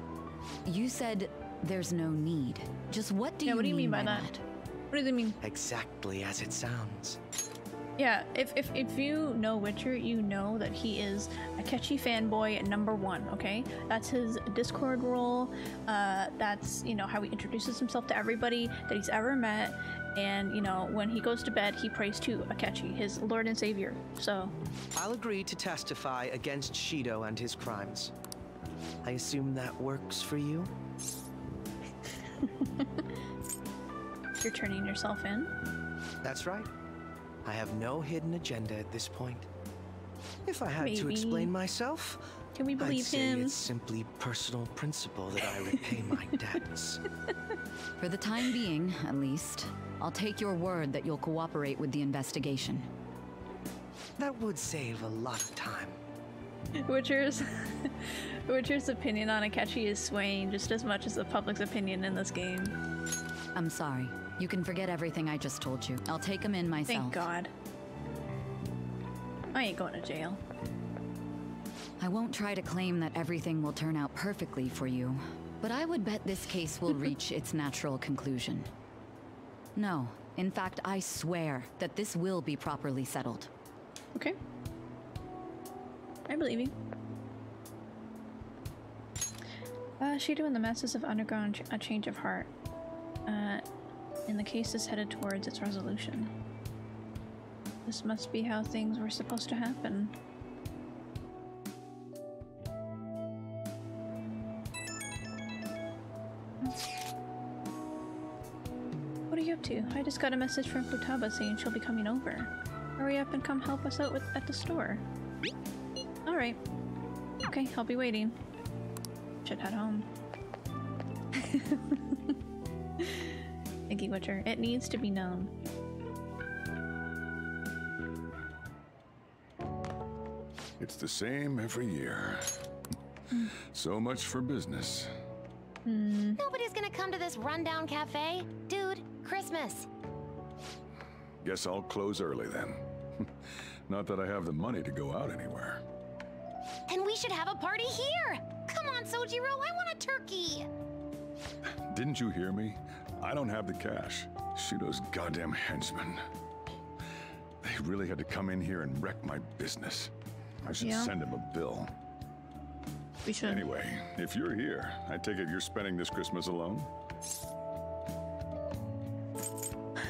You said there's no need. Just what do Yeah, you what do you mean by that? that? What does it mean? Exactly as it sounds. Yeah, if, if, if you know Witcher, you know that he is Akechi fanboy number one, okay? That's his Discord role. Uh, that's, you know, how he introduces himself to everybody that he's ever met. And, you know, when he goes to bed, he prays to Akechi, his Lord and Savior. So, I'll agree to testify against Shido and his crimes. I assume that works for you? you're turning yourself in? That's right. I have no hidden agenda at this point. If I had to explain myself, Can we believe I'd say him? it's simply personal principle that I repay my debts. For the time being, at least, I'll take your word that you'll cooperate with the investigation. That would save a lot of time. Witcher's Witcher's opinion on Akechi is swaying just as much as the public's opinion in this game. I'm sorry. You can forget everything I just told you. I'll take him in myself. Thank God. I ain't going to jail. I won't try to claim that everything will turn out perfectly for you, but I would bet this case will reach its natural conclusion. No, in fact, I swear that this will be properly settled. Okay. I believe you. Uh, Shido and the masses have undergone a change of heart. Uh, and the case is headed towards its resolution. This must be how things were supposed to happen. What are you up to? I just got a message from Futaba saying she'll be coming over. Hurry up and come help us out with at the store. Alright. Okay, I'll be waiting. Should head home. Thank you, Witcher. It needs to be known. It's the same every year. So much for business. Hmm. Nobody's gonna come to this rundown cafe. Dude, Christmas. Guess I'll close early then. Not that I have the money to go out anywhere. And we should have a party here! Come on, Sojiro, I want a turkey! Didn't you hear me? I don't have the cash. Shido's goddamn henchmen. They really had to come in here and wreck my business. I should Yeah. send him a bill. We should. Anyway, if you're here, I take it you're spending this Christmas alone?